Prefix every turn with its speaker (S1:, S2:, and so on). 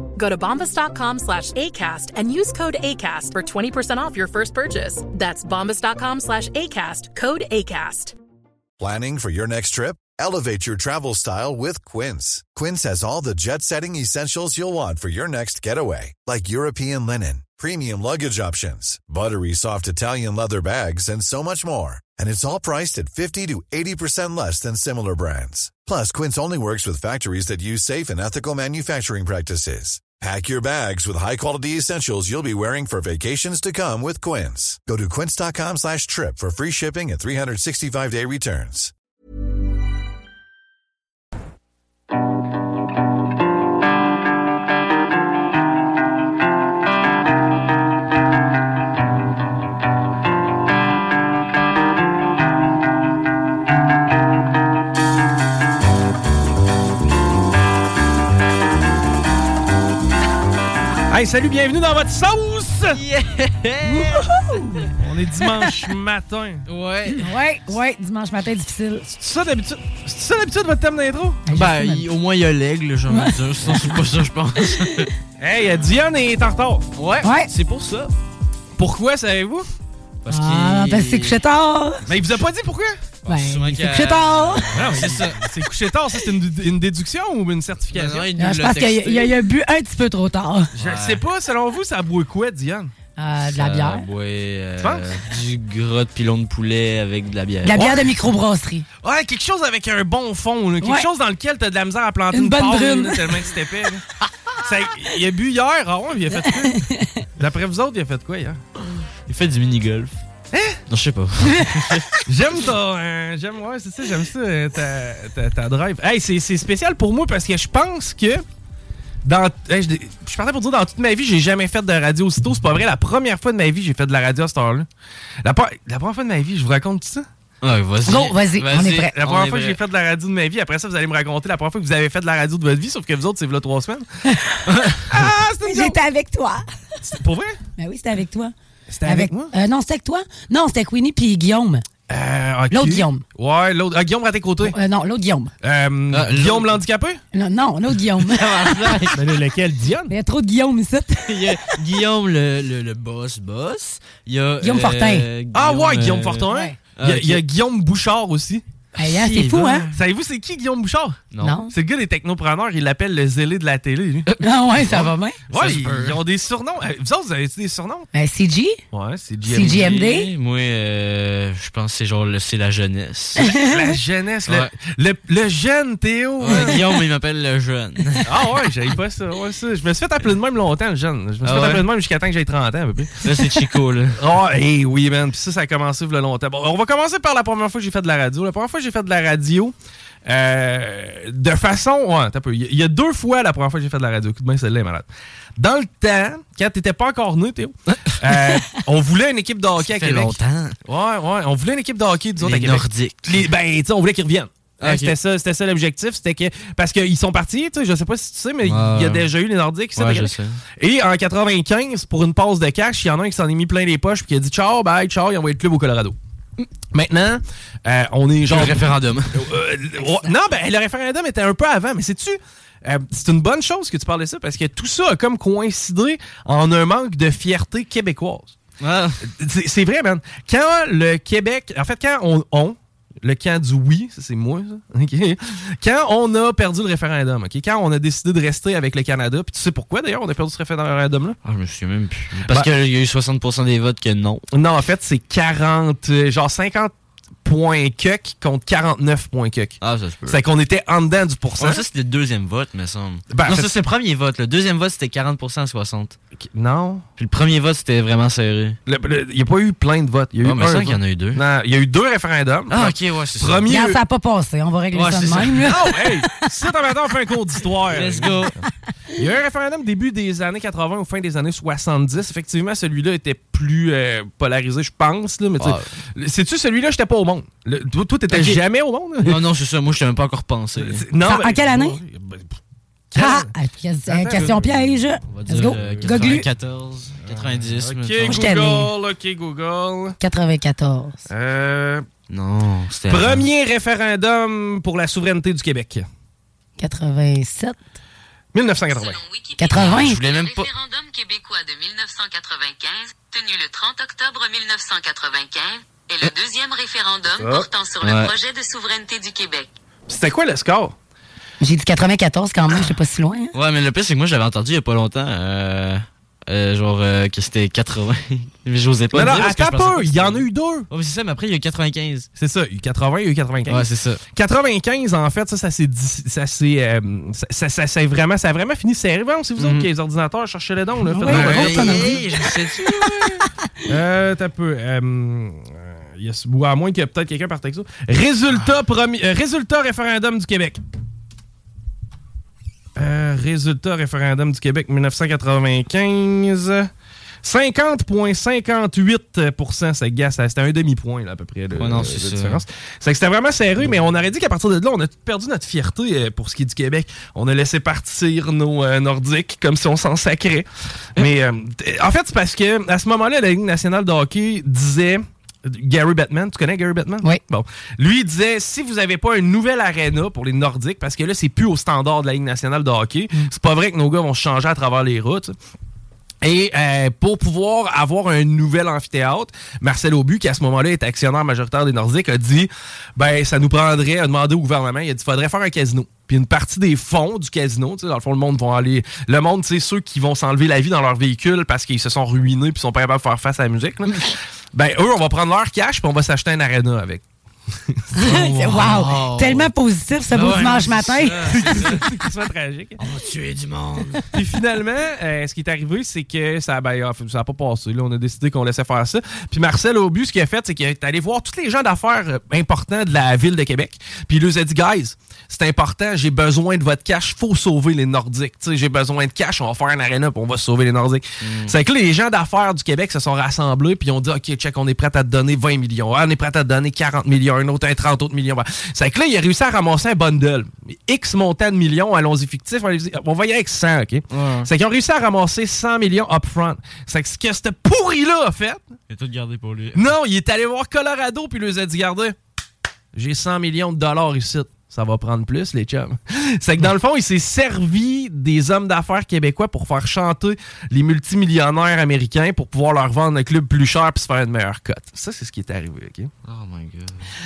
S1: Go to bombas.com slash ACAST and use code ACAST for 20% off your first purchase. That's bombas.com slash ACAST, code ACAST.
S2: Planning for your next trip? Elevate your travel style with Quince. Quince has all the jet setting essentials you'll want for your next getaway, like European linen, premium luggage options, buttery soft Italian leather bags, and so much more. And it's all priced at 50 to 80% less than similar brands. Plus, Quince only works with factories that use safe and ethical manufacturing practices. Pack your bags with high-quality essentials you'll be wearing for vacations to come with Quince. Go to quince.com slash trip for free shipping and 365-day returns.
S3: Hey, salut, bienvenue dans votre sauce! Wouhou! On est dimanche matin.
S4: Ouais.
S5: Ouais, ouais, dimanche matin difficile.
S3: C'est ça d'habitude? C'est ça d'habitude votre thème d'intro?
S5: Ah,
S4: Ben, il- au moins, il y a l'aigle, j'ai envie de dire. Sinon, c'est pas ça, je pense.
S3: Hey, euh, Diane est en retard.
S4: Ouais.
S5: Ouais.
S4: C'est pour ça.
S3: Pourquoi, savez-vous?
S4: Parce
S5: Ah,
S4: qu'il.
S5: parce que c'est couché tard.
S3: Mais il vous a pas dit pourquoi? Ah,
S5: Ben,
S4: sûrement qu'il y
S5: c'est
S4: a-
S5: couché tard.
S3: Non, c'est ça. C'est couché tard, ça, c'est une, une déduction ou une
S4: Ben, Non,
S3: certification?
S4: non, il nous
S5: Non, je
S4: l'a
S5: pense Ah, qu'il y a-
S4: texté.
S5: il y a, il a bu un petit peu trop tard.
S3: Je ne sais pas, selon vous, ça boit quoi, Diane?
S5: Euh, de la bière.
S4: Euh, ouais, euh,
S3: Tu penses?
S4: du gras de pilon de poulet avec de la bière.
S5: De la bière de microbrasserie.
S3: Ouais, quelque chose avec un bon fond, là. quelque
S5: Ouais.
S3: chose dans lequel t'as de la misère à planter une,
S5: Une bonne
S3: pomme,
S5: brune.
S3: là, tellement que c'est épais. là. Ça- il a bu hier, ah ouais, il a fait quoi? D'après vous autres, il a fait quoi hier? Hein?
S4: Il fait du mini-golf. Non, je sais pas.
S3: J'aime ton. euh, j'aime, ouais, c'est ça, j'aime ça, euh, ta, ta, ta drive. Hey, c'est, c'est spécial pour moi parce que je pense que. Dans, hey, je, je partais pour dire dans toute ma vie, j'ai jamais fait de radio aussitôt. C'est pas vrai. La première fois de ma vie, j'ai fait de la radio à cette heure-là. La, pre- la première fois de ma vie, je vous raconte tout ça.
S4: Ouais, vas-y.
S5: Go, vas-y, on est prêt.
S3: La première
S4: On est
S3: fois que j'ai
S4: prêt.
S3: fait de la radio de ma vie, après ça, vous allez me raconter la première fois que vous avez fait de la radio de votre vie, sauf que vous autres, c'est là trois semaines. ah, c'était une joke.
S5: J'étais avec toi.
S3: C'est- Pour vrai?
S5: Ben oui, c'était avec toi.
S3: C'était
S5: euh, non, c'était avec toi. Non, c'était avec Winnie puis Guillaume.
S3: Euh, ok.
S5: L'autre Guillaume.
S3: Ouais, l'autre. ah, Guillaume Raté-Côté.
S5: Euh, non, l'autre Guillaume.
S3: Euh,
S4: Ah,
S3: Guillaume
S4: l'autre. Ah,
S3: l'handicapé?
S5: Non, non l'autre Guillaume.
S3: Mais lequel, Dionne?
S5: Il y a trop de Guillaume ici.
S4: Il y a Guillaume, le, le, le boss, boss. Il y a.
S5: Guillaume
S4: euh,
S5: Fortin.
S3: Ah ouais,
S4: euh,
S3: Guillaume Fortin.
S5: ouais.
S3: Il, y a,
S4: Ah,
S3: il y a Guillaume Bouchard aussi.
S5: Hey, hein,
S4: Si,
S5: c'est fou,
S4: ben.
S5: hein?
S3: Savez-vous c'est qui Guillaume Bouchard?
S4: Non.
S5: Non.
S3: C'est le gars des technopreneurs, il l'appelle le zélé de la télé, lui.
S5: Ah ouais, ça va bien.
S3: Ouais,
S4: se
S3: ils,
S4: peut.
S3: ils ont des surnoms. Euh, Vous autres, vous avez-tu des surnoms?
S5: Ben, CG,
S3: Ouais, c'est
S5: GMD.
S3: GMD.
S4: Et Moi, euh, je pense que c'est genre le- c'est la jeunesse.
S3: La jeunesse, le-
S4: Ouais.
S3: le, le jeune Théo.
S4: Ouais, Guillaume, il m'appelle le jeune.
S3: Ah ouais, j'avais pas ça. Ouais, ça. Je me suis fait appeler de même longtemps, le jeune. Je me suis
S4: Ah
S3: fait
S4: ouais?
S3: appeler de même jusqu'à temps que j'aie 30 ans, à peu près.
S4: Là, c'est Chico, là.
S3: Oh, hey, oui, man. Puis ça, ça a commencé il y a longtemps. Bon, on va commencer par la première fois que j'ai fait de la radio. La première fois que j'ai fait de la radio, euh, de façon. Ouais, t'as peu. Il y a- il y a deux fois la première fois que j'ai fait de la radio. Coup de main, celle-là est malade. Dans le temps, quand t'étais pas encore né, Théo, euh, on voulait une équipe de hockey à
S4: Ça fait
S3: Québec.
S4: longtemps.
S3: Ouais, ouais. On voulait une équipe de hockey, disons, à
S4: Les
S3: Québec.
S4: Nordiques.
S3: Les- ben, tu sais, on voulait qu'ils reviennent. Hein,
S4: Ah, Ok.
S3: C'était ça, c'était ça l'objectif, c'était que parce qu'ils sont partis, tu sais, je sais pas si tu sais, mais il y a
S4: Ouais.
S3: déjà eu les Nordiques. qui
S4: Ouais, je
S3: s'appellent-
S4: sais.
S3: et en 95, pour une passe de cash, il y en a un qui s'en est mis plein les poches puis qui a dit ciao, bye, ciao, il a envoyé le club au Colorado. Maintenant, euh, on est genre.
S4: Genre Mm. référendum.
S3: Euh, le- ouais, non, ben, le référendum était un peu avant, mais sais-tu, euh, c'est une bonne chose que tu parles de ça parce que tout ça a comme coïncidé en un manque de fierté québécoise.
S4: Ah,
S3: C'est c'est vrai, man. Quand le Québec. En fait, quand on. on, le camp du oui, ça c'est moi, ça. OK. Quand on a perdu le référendum, OK? Quand on a décidé de rester avec le Canada, puis tu sais pourquoi d'ailleurs on a perdu ce référendum-là?
S4: Ah, je me souviens même plus. Parce
S3: Bah-
S4: qu'il y a eu 60% des votes que non.
S3: Non, en fait, c'est 40, euh, genre 50 points cuck contre 49 points cuck.
S4: Ah, ça se peut.
S3: C'est qu'on était en dedans du
S4: Ouais,
S3: pourcent.
S4: ça, c'était le deuxième vote, me semble.
S3: Ben,
S4: non,
S3: c'est-
S4: ça, c'est le premier vote. Le deuxième vote, c'était 40% à 60.
S3: non.
S4: Puis le premier vote, c'était vraiment serré.
S3: Il n'y a pas eu plein de votes. Il y a
S4: Ah,
S3: eu
S4: mais
S3: un
S4: ça, qu'il y
S3: vote.
S4: en a eu deux.
S3: Non, il y a eu deux référendums.
S4: Ah, ok, ouais, c'est ça.
S3: Premier-
S5: regarde, ça n'a pas passé. On va régler
S4: Ouais,
S5: ça
S4: c'est
S5: de
S4: ça.
S5: même. là.
S3: Oh, hey! Si t'as maintenant, on fait un cours d'histoire.
S4: Let's go.
S3: Il y a eu un référendum début des années 80 ou fin des années 70. Effectivement, celui-là était plus euh, polarisé, je pense. Là, mais tu sais,
S4: Ah.
S3: le- sais-tu, celui-là, j'étais pas au monde. Le- toi, toi, t'étais
S4: Ok.
S3: jamais au monde. là?
S4: Non, non, c'est ça. Moi, je t'ai même pas encore pensé.
S3: C'est- non,
S5: En-
S3: mais-
S5: en quelle année?
S3: Ben, pff,
S5: Ah! euh, Question piège.
S4: On va
S5: Let's
S4: dire
S5: go.
S4: euh,
S5: Goglu.
S4: 94, 90.
S3: Ah, Ok,
S4: mettons.
S5: je t'ai
S3: Google. Ok, Google.
S5: 94.
S3: Euh,
S4: Non, c'était.
S3: premier référendum pour la souveraineté du Québec.
S5: 87.
S3: 1980.
S6: Selon Wikipédia,
S5: 80.
S4: Ah, Je voulais même
S6: Le
S4: pas.
S6: référendum québécois de 1995, tenu le 30 octobre 1995, est
S7: Ah.
S6: le deuxième référendum
S3: Ah.
S6: portant sur
S4: Ouais.
S6: le projet de souveraineté du Québec.
S3: C'était quoi le score?
S5: J'ai dit 94 quand même, je sais pas si loin. hein.
S4: Ouais, mais le pire, c'est que moi, j'avais entendu il y a pas longtemps. Euh, euh, genre, euh, que c'était 80. Mais j'osais pas.
S3: Non, non,
S4: dire parce que je
S3: attends
S4: pensais
S3: pas,
S4: que
S3: il y en a
S4: c'était-
S3: eu deux.
S4: Ouais, mais c'est ça, mais après, il y a eu 95.
S3: C'est ça, il y a eu 80, il y a eu 95.
S4: Ouais, c'est ça.
S3: 95, en fait, ça, ça s'est dit- ça s'est, euh, ça, ça, ça s'est vraiment, ça a vraiment fini. C'est arrivé, c'est vous
S4: Mhm.
S3: autres qui les ordinateurs, cherchez les dons, là. Faites
S5: Ouais,
S3: donc.
S5: ouais.
S4: Hey,
S5: t'en as
S4: hey, je sais
S3: Euh, t'as peu. euh, euh, il y a- ou à moins que peut-être quelqu'un parte avec ça.
S4: Ah.
S3: Résultat, promis- euh, résultat référendum du Québec. Euh, résultat référendum du Québec 1995. 50,58 c'est gars, ça- c'était un demi-point là, à peu près de,
S4: Ouais, non,
S3: de-
S4: c'est
S3: de
S4: ça.
S3: différence. C'est que c'était vraiment serré, mais on aurait dit qu'à partir de là, on a tout perdu notre fierté euh, pour ce qui est du Québec. On a laissé partir nos euh, Nordiques comme si on s'en sacrait. Mais euh, t- en fait, c'est parce que à ce moment-là, la Ligue nationale de hockey disait Gary Batman, tu connais Gary Batman?
S5: Oui.
S3: Bon. Lui il disait si vous n'avez pas une nouvelle aréna pour les Nordiques, parce que là, c'est plus au standard de la Ligue nationale de hockey, c'est pas vrai que nos gars vont se changer à travers les routes. Et euh, pour pouvoir avoir un nouvel amphithéâtre, Marcel Aubu, qui à ce moment-là est actionnaire majoritaire des Nordiques, a dit ben ça nous prendrait, a demandé au gouvernement, il a dit faudrait faire un casino. Puis une partie des fonds du casino, tu sais, dans le fond, le monde vont aller. Le monde, c'est ceux qui vont s'enlever la vie dans leur véhicule parce qu'ils se sont ruinés puis sont pas capables de faire face à la musique. là. Ben eux, on va prendre leur cash puis on va s'acheter un arena avec.
S5: C'est- wow. Tellement positif ce beau
S4: Oh, Ouais,
S5: dimanche
S4: c'est
S5: matin.
S3: C'est soit tragique.
S4: On va tuer du monde.
S3: Puis finalement, euh, ce qui est arrivé, c'est que ça n'a ça a pas passé. Là. On a décidé qu'on laissait faire ça. Puis Marcel Aubu, ce qu'il a fait, c'est qu'il est allé voir tous les gens d'affaires euh, importants de la ville de Québec. Puis il leur a dit, guys, c'est important, j'ai besoin de votre cash, faut sauver les Nordiques. Tu sais, j'ai besoin de cash, on va faire un aréna, puis on va sauver les Nordiques. Mm. C'est que là, les gens d'affaires du Québec se sont rassemblés, puis ils ont dit, OK, check, on est prêt à te donner 20 millions. Ah, on est prêt à te donner 40 millions, un autre, un 30 autres millions. C'est que là, il a réussi à ramasser un bundle. X montant de millions, allons-y fictif, allons-y- on va y aller avec 100, OK? C'est qu'ils ont réussi à ramasser 100 millions upfront. C'est que ce que ce pourri-là a fait,
S4: Il a tout gardé pour lui.
S3: non, il est allé voir Colorado puis il lui a dit Regardez, j'ai 100 millions de dollars ici. Ça va prendre plus, les chums. C'est que dans le fond, il s'est servi des hommes d'affaires québécois pour faire chanter les multimillionnaires américains pour pouvoir leur vendre un club plus cher puis se faire une meilleure cote. Ça, c'est ce qui est arrivé, OK?
S4: Oh my god.